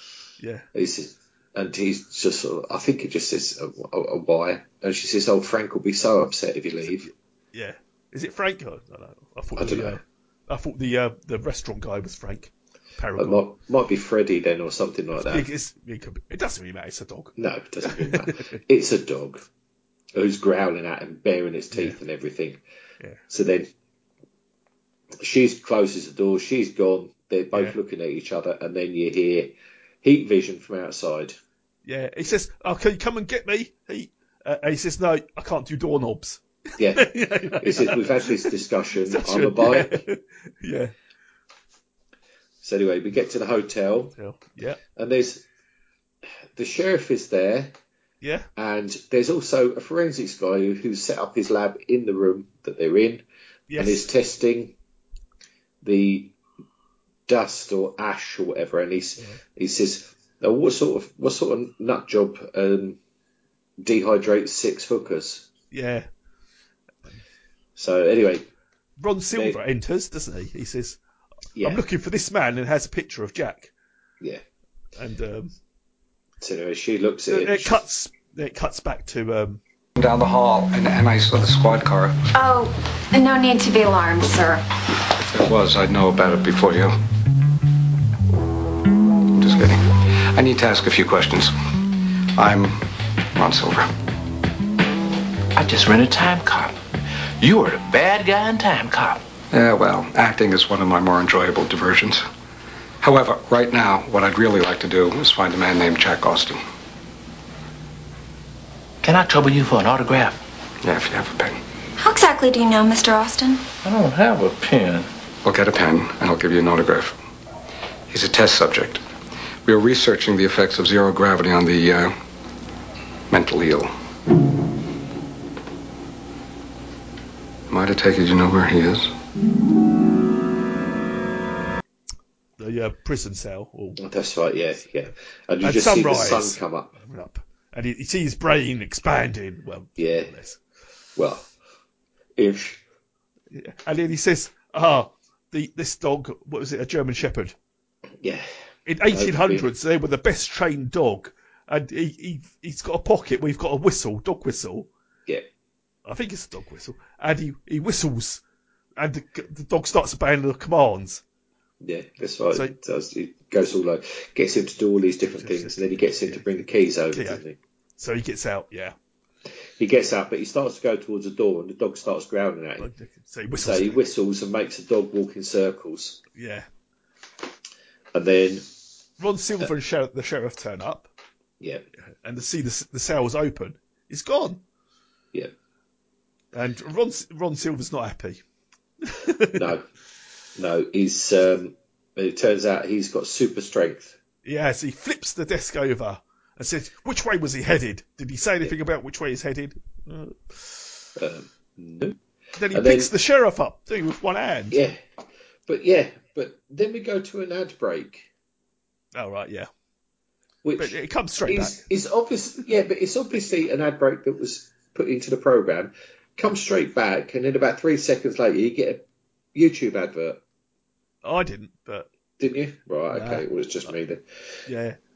Yeah. He says, and he's just sort of, I think it just says a, a, a why, and she says, "Oh, Frank will be so upset if you leave." Yeah. Is it Frank? Oh, I don't know. I thought I the, don't know. Uh, I thought the uh, the restaurant guy was Frank. It Paragon. might, might be Freddy then, or something like that. It, it's- it could be- it doesn't really matter. It's a dog. No, it doesn't really matter. it's a dog who's growling at him, baring its teeth and everything. Yeah. So then she closes the door, she's gone, they're both Yeah. looking at each other, and then you hear heat vision from outside. Yeah. He says, "Oh, can you come and get me?" He uh, he says, "No, I can't do doorknobs." Yeah. yeah, He says, We've had this discussion, That's I'm a right, buyer. yeah. So anyway, we get to the hotel, Yeah. Yeah. and there's the sheriff is there, Yeah. and there's also a forensics guy who, who set up his lab in the room that they're in. and Yes. he's testing the dust or ash or whatever, and he's Mm-hmm. he says, now "What sort of what sort of nut job um, dehydrates six hookers?" Yeah. So anyway, Ron Silver enters, doesn't he? He says, yeah, "I'm looking for this man," and has a picture of Jack. yeah. And um, So anyway, she looks at it, it. and she- cuts. It cuts back to um, down the hall, and, and I saw the squad car. Oh, no need to be alarmed, sir. If it was, I'd know about it before you. Just kidding. I need to ask a few questions. I'm Ron Silver. I just ran a time cop. You were a bad guy in time cop. Yeah, well, acting is one of my more enjoyable diversions. However, right now, what I'd really like to do is find a man named Jack Austin. Can I trouble you for an autograph? Yeah, if you have a pen. How exactly do you know Mr. Austin? I don't have a pen. I'll get a pen, and I'll give you an autograph. He's a test subject. We are researching the effects of zero gravity on the uh, mentally ill. Am I to take it you know where he is? the uh, prison cell. Or That's right, yeah, yeah. And you And just see the sunrise. sun come up. coming up, and he, he sees his brain expanding. Well, Yeah. less. Well, if and then he says, "Ah, the this dog. What was it? A German Shepherd." yeah, In 1800s, they were the best trained dog, and he, he he's got a pocket where he's got a whistle, dog whistle. yeah, I think it's a dog whistle, and he, he whistles, and the, the dog starts obeying the commands. yeah, that's right. So- it does. It goes all over. Gets him to do all these different things, and then he gets him to bring the keys over, Yeah. doesn't he? So he gets out, yeah. He gets up, but he starts to go towards the door, and the dog starts growling at him. So he So whistles, he whistles and makes the dog walk in circles, yeah. and then Ron Silver and sheriff, the sheriff turn up, yeah, and they see the the cell's open. It's gone, yeah, and Ron Ron Silver's not happy. no, no, he's. Um, it turns out he's got super strength. Yes, he flips the desk over and says, "Which way was he headed? Did he say anything about which way he's headed?" Uh, Um, no. then he And picks then- the sheriff up, doing with one hand. Yeah, but yeah, but then we go to an ad break, Oh right, yeah. which But it comes straight back. is is obvious. Yeah, but it's obviously an ad break that was put into the program. Comes straight back, and then about three seconds later, you get a YouTube advert, I didn't, but didn't you? Right, okay. Nah. Well, it's just me then. yeah,